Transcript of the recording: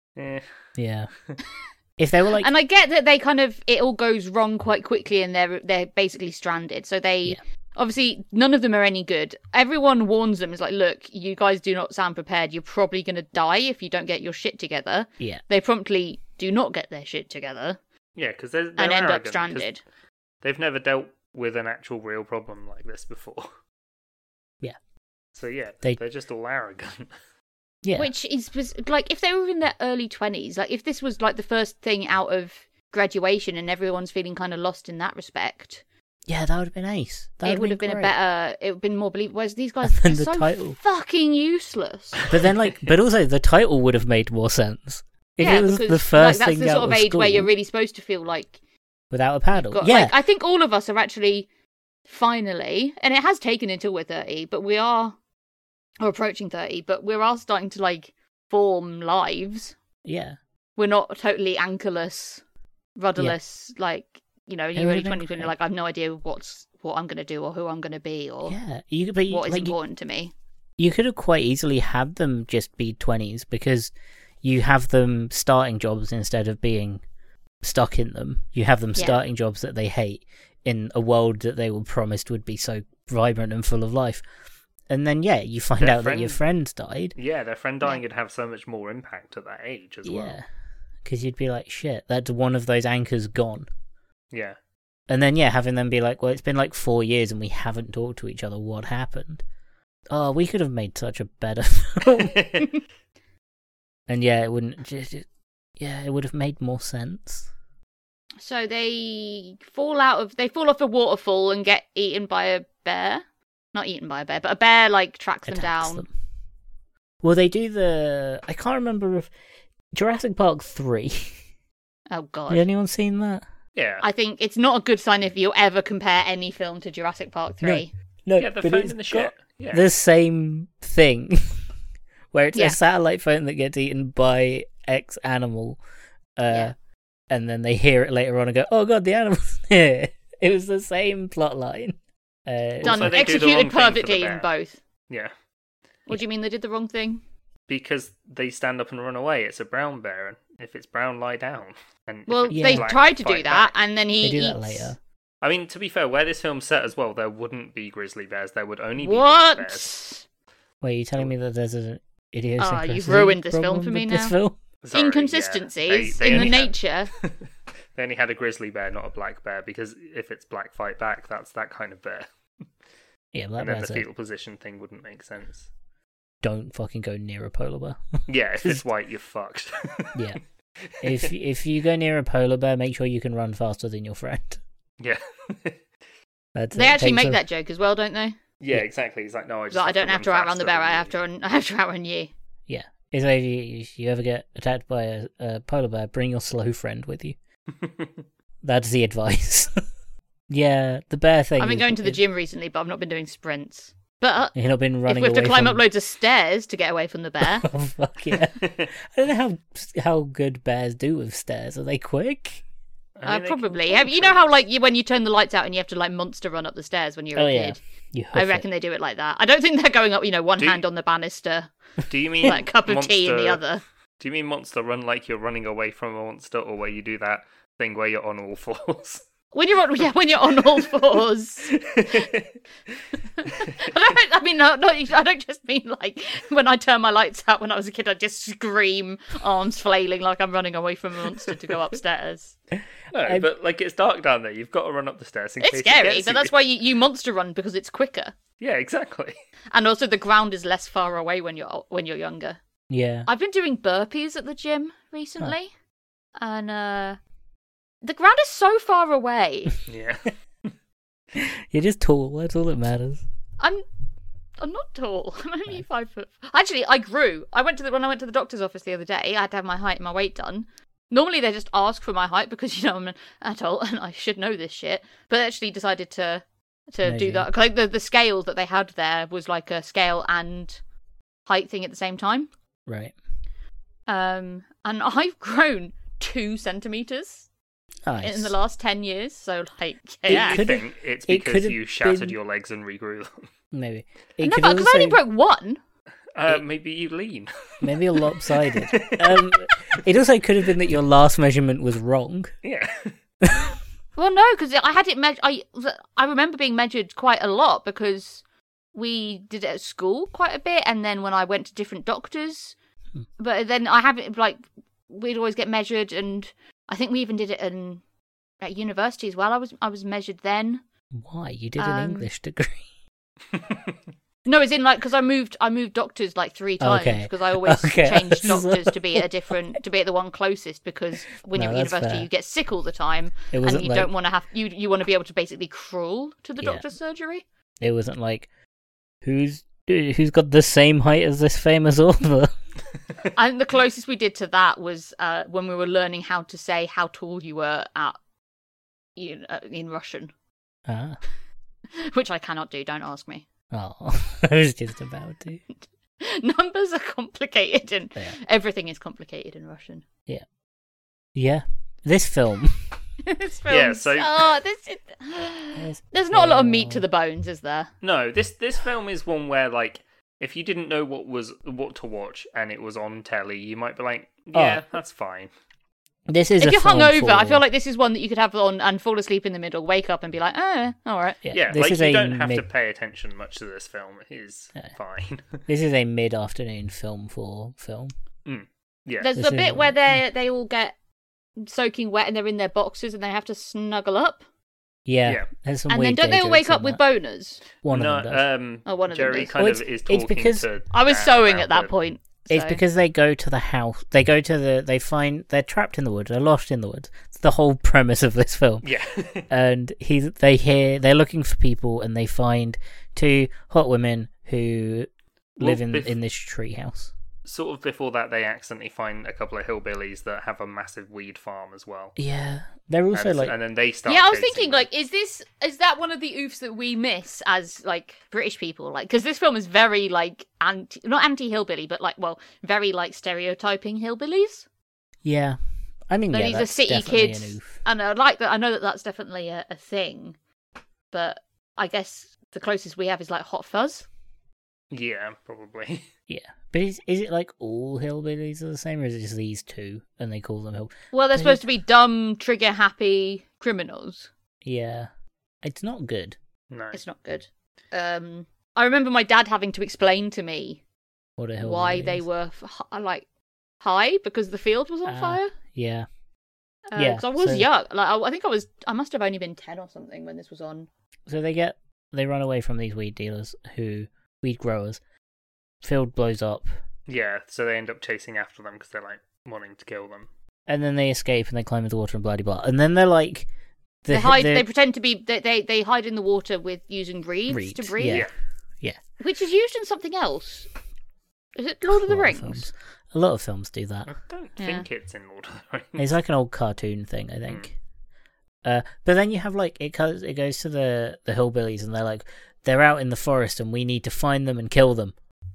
eh. yeah if they were like and I get that they kind of it all goes wrong quite quickly, and they're they're basically stranded. So they Yeah. obviously none of them are any good. Everyone warns them. Is like, look, you guys do not sound prepared. You're probably gonna die if you don't get your shit together. yeah They promptly do not get their shit together yeah, because they're, they're and end arrogant, up 'cause stranded. They've never dealt with an actual real problem like this before. Yeah. So yeah, They- they... they're just all arrogant. yeah Which is was- like if they were in their early twenties, like if this was like the first thing out of graduation, and everyone's feeling kind of lost in that respect. yeah that would have been ace that it would have been, a great. better. It would have been more believable. Whereas these guys are And the so title. fucking useless. but then like but also the title would have made more sense if yeah, it was because, the first like, thing that's the out sort of, age school where you're really supposed to feel like without a paddle got. yeah Like, I think all of us are actually finally, and it has taken until we're thirty, but we are, or approaching thirty, but we're all starting to like form lives. yeah We're not totally anchorless, rudderless. Like you know, in It your would early have been twenties, when you're great. like, I've no idea what's what I'm gonna do or who I'm gonna be or yeah you but you, what is like, you- important to me. you could have quite easily had them just be 20s because you have them starting jobs instead of being stuck in them. You have them Yeah. starting jobs that they hate in a world that they were promised would be so vibrant and full of life. And then, yeah, you find Their out that your friend died. yeah, their friend dying would have so much more impact at that age as Yeah. well. Because you'd be like, shit, that's one of those anchors gone. Yeah. And then, yeah, having them be like, well, it's been like four years and we haven't talked to each other. What happened? Oh, we could have made such a better film. And yeah, it wouldn't. Just, it, yeah, it would have made more sense. So they fall out of they fall off a waterfall and get eaten by a bear. Not eaten by a bear, but a bear like tracks them Attacks down. them. Well, they do the. I can't remember if Jurassic Park three. Oh god. Has anyone seen that? yeah. I think it's not a good sign if you ever compare any film to Jurassic Park 3. No, yeah, they're but phoning it's the got- shit. Yeah. the same thing where it's Yeah. a satellite phone that gets eaten by X animal, uh, Yeah. and then they hear it later on and go, "Oh god, the animal's here." It was the same plot line. Uh, Done. Also, they do the wrong Executed thing for the perfectly in bear. both. yeah. What do you mean they did the wrong thing? Because they stand up and run away. It's a brown bear, and if it's brown, lie down. And if Well, it's Yeah. they black, tried to do fight that, back. and then he they do eats. that later. I mean, to be fair, where this film's set as well, there wouldn't be grizzly bears. There would only be grizzly bears. What? Wait, are you telling me that there's an idiosyncrasy? Ah, you've ruined this film problem for me with This now. film? Sorry, yeah. Inconsistencies They- they in the only had- nature. they only had a grizzly bear, not a black bear, because if it's black fight back, that's that kind of bear. Yeah, black and then the bears are- fetal position thing wouldn't make sense. don't fucking go near a polar bear. Yeah, if it's white, you're fucked. yeah, if if you go near a polar bear, make sure you can run faster than your friend. yeah. That's they it. actually Takes make a- that joke as well, don't they? Yeah, exactly. He's like, no, I just. That I don't have to outrun the bear. I have to. run. Run, I have to outrun you. Yeah. It's like if you, if you ever get attacked by a, a polar bear, bring your slow friend with you. That's the advice. yeah, the bear thing. I've been is- going to the is- gym recently, but I've not been doing sprints. But uh, You've not been if running we have to away climb from... up loads of stairs to get away from the bear, uh, Oh, fuck yeah. I don't know how how good bears do with stairs. Are they quick? uh, probably. Have, you know how like you, when you turn the lights out and you have to like monster run up the stairs when you're oh a yeah. kid. You hoof I it. reckon they do it like that. I don't think they're going up, you know, one Do you- hand on the banister, Do you mean like a cup of tea in the monster- other. Do you mean monster run like you're running away from a monster, or where you do that thing where you're on all fours? When you're on, yeah, when you're on all fours. I don't. I mean, no, no, I don't just mean like when I turn my lights out. When I was a kid, I just scream, arms flailing, like I'm running away from a monster to go upstairs. no, I- but like it's dark down there. You've got to run up the stairs. In It's case it scary, gets but you. that's why you, you monster run because it's quicker, Yeah, exactly. and also the ground is less far away when you're when you're younger. Yeah. I've been doing burpees at the gym recently, and uh, the ground is so far away. Yeah. You're just tall. That's all that matters. I'm I'm not tall. I'm only five foot. Actually, I grew. I went to the when I went to the doctor's office the other day. I had to have my height and my weight done. Normally, they just ask for my height because you know I'm an adult and I should know this shit. But I actually decided to to Measure. do that. Like the the scale that they had there was like a scale and height thing at the same time. Right. Um, and I've grown two centimeters Nice. in the last ten years. So like, Do yeah. you could have- think it's it because could have you shattered been- your legs and regrew them? Maybe. No, could but because I only also- broke one. Uh, Maybe you lean. Maybe you're lopsided. um, it also could have been that your last measurement was wrong. yeah. Well, no, because I had it measured. I I remember being measured quite a lot because we did it at school quite a bit, and then when I went to different doctors, but then I have it like we'd always get measured, and I think we even did it in at university as well. I was I was measured then. Why? You did an Um, English degree. No, it's in like because I moved I moved doctors like three times Okay. because I always Okay. changed doctors to be at a different to be at the one closest because when No, you're at that's university fair. you get sick all the time It and wasn't you like- don't want to have you you want to be able to basically crawl to the Yeah. doctor's surgery. It wasn't like who's who's got the same height as this famous author. I think the closest we did to that was uh, when we were learning how to say how tall you were at in, uh, in Russian, ah, which I cannot do. Don't ask me. oh, I was just about to. Numbers are complicated, and They are. everything is complicated in Russian. Yeah, this film. this film, Yeah, so- oh, this is- Yes. there's not a lot of meat Oh. to the bones, is there? No, this this film is one where like if you didn't know what was what to watch and it was on telly, you might be like, Oh. yeah, that's fine. This is if a you're film hungover, I for- feel like this is one that you could have on and fall asleep in the middle, wake up and be like, oh, all right. Yeah, this like is you a don't have mid, to pay attention much to this film. It is Yeah. fine. this is a mid-afternoon film for film. Mm. yeah. There's This the is bit a- where they they all get soaking wet and they're in their boxes and they have to snuggle up. Yeah, Yeah. there's some And then weird don't gay they all jokes wake in up with that. boners? one no, of them? Does. Um, Oh, one of them Jerry does. kind Well, of it's- is it's talking because- to. I was Dan sewing about at that the- point. It's so- because they go to the house. They go to the. They find they're trapped in the woods. They're lost in the woods. It's the whole premise of this film. Yeah. and he they hear they're looking for people and they find two hot women who Well, live in bef- in this tree house. sort of before that, they accidentally find a couple of hillbillies that have a massive weed farm as well. Yeah, they're also and, like and then they start. yeah, I was chasing thinking, them. like, is this is that one of the oofs that we miss as like British people, like, because this film is very like anti, not anti hillbilly, but like, well, very like stereotyping hillbillies. yeah. I mean, But yeah, these are that's city definitely an kids, oof. and I like that. I know that that's definitely a, a thing, but I guess the closest we have is like Hot Fuzz. yeah, probably. Yeah, but is, is it like all hillbillies are the same, or is it just these two and they call them hill? Well, they're They- supposed to be dumb, trigger happy criminals. Yeah, it's not good. No, It's not good. Um, I remember my dad having to explain to me What a hillbilly why they is. were f- h- like high because the field was on Ah, fire. Yeah, Uh, yeah, 'cause I was so- young. Like I, I think I was. I must have only been ten or something when this was on. so they get they run away from these weed dealers who weed growers. Field blows up, yeah. So they end up chasing after them because they're like wanting to kill them. and then they escape and they climb into water and blah de blah. And then they're like, the- they hide. the- They pretend to be. They, they they hide in the water with using reeds Reeds, to breathe, Yeah. yeah. which is used in something else. Is it Lord of the a lot Rings? films. A lot of films do that. I don't Yeah. think it's in Lord of the Rings. It's like an old cartoon thing, I think. Uh, but then you have like it goes it goes to the the hillbillies and they're like they're out in the forest and we need to find them and kill them.